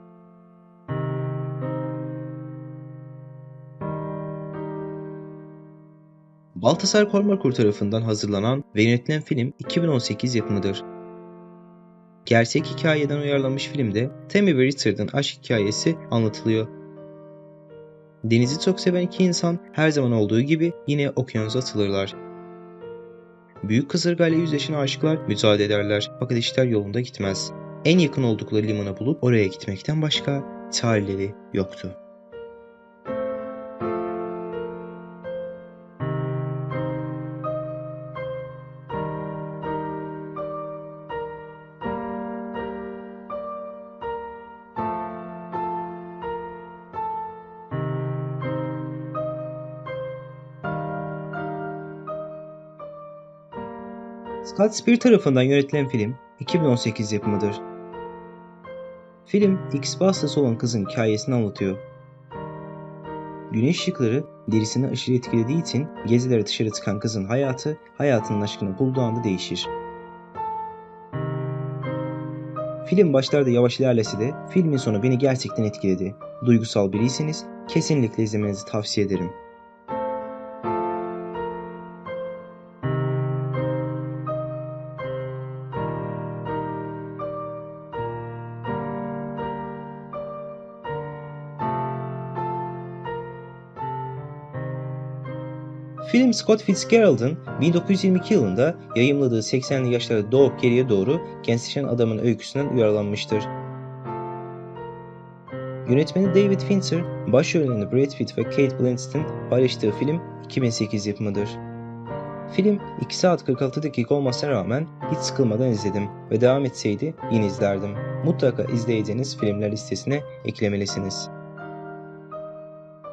Baltasar Kormakur tarafından hazırlanan ve yönetilen film 2018 yapımıdır. Gerçek hikayeden uyarlanmış filmde Tammy ve Richard'ın aşk hikayesi anlatılıyor. Denizi çok seven iki insan her zaman olduğu gibi yine okyanusa atılırlar. Büyük kasırgayla yüzleşen aşıklar mücadele ederler fakat işler yolunda gitmez. En yakın oldukları limanı bulup oraya gitmekten başka çareleri yoktu. Scott Spear tarafından yönetilen film 2018 yapımıdır. Film X hastası olan kızın hikayesini anlatıyor. Güneş ışıkları derisini aşırı etkilediği için gezilere dışarı çıkan kızın hayatı hayatının aşkını bulduğu anda değişir. Film başlarda yavaş ilerlese de filmin sonu beni gerçekten etkiledi. Duygusal biriyseniz kesinlikle izlemenizi tavsiye ederim. Film Scott Fitzgerald'ın 1922 yılında yayımladığı 80'li yaşlarda doğup geriye doğru gençleşen adamın öyküsünden uyarlanmıştır. Yönetmeni David Fincher, başrollerini Brad Pitt ve Kate Blanchett'in paylaştığı film 2008 yapımıdır. Film 2 saat 46 dakika olmasına rağmen hiç sıkılmadan izledim ve devam etseydi yine izlerdim. Mutlaka izleyeceğiniz filmler listesine eklemelisiniz.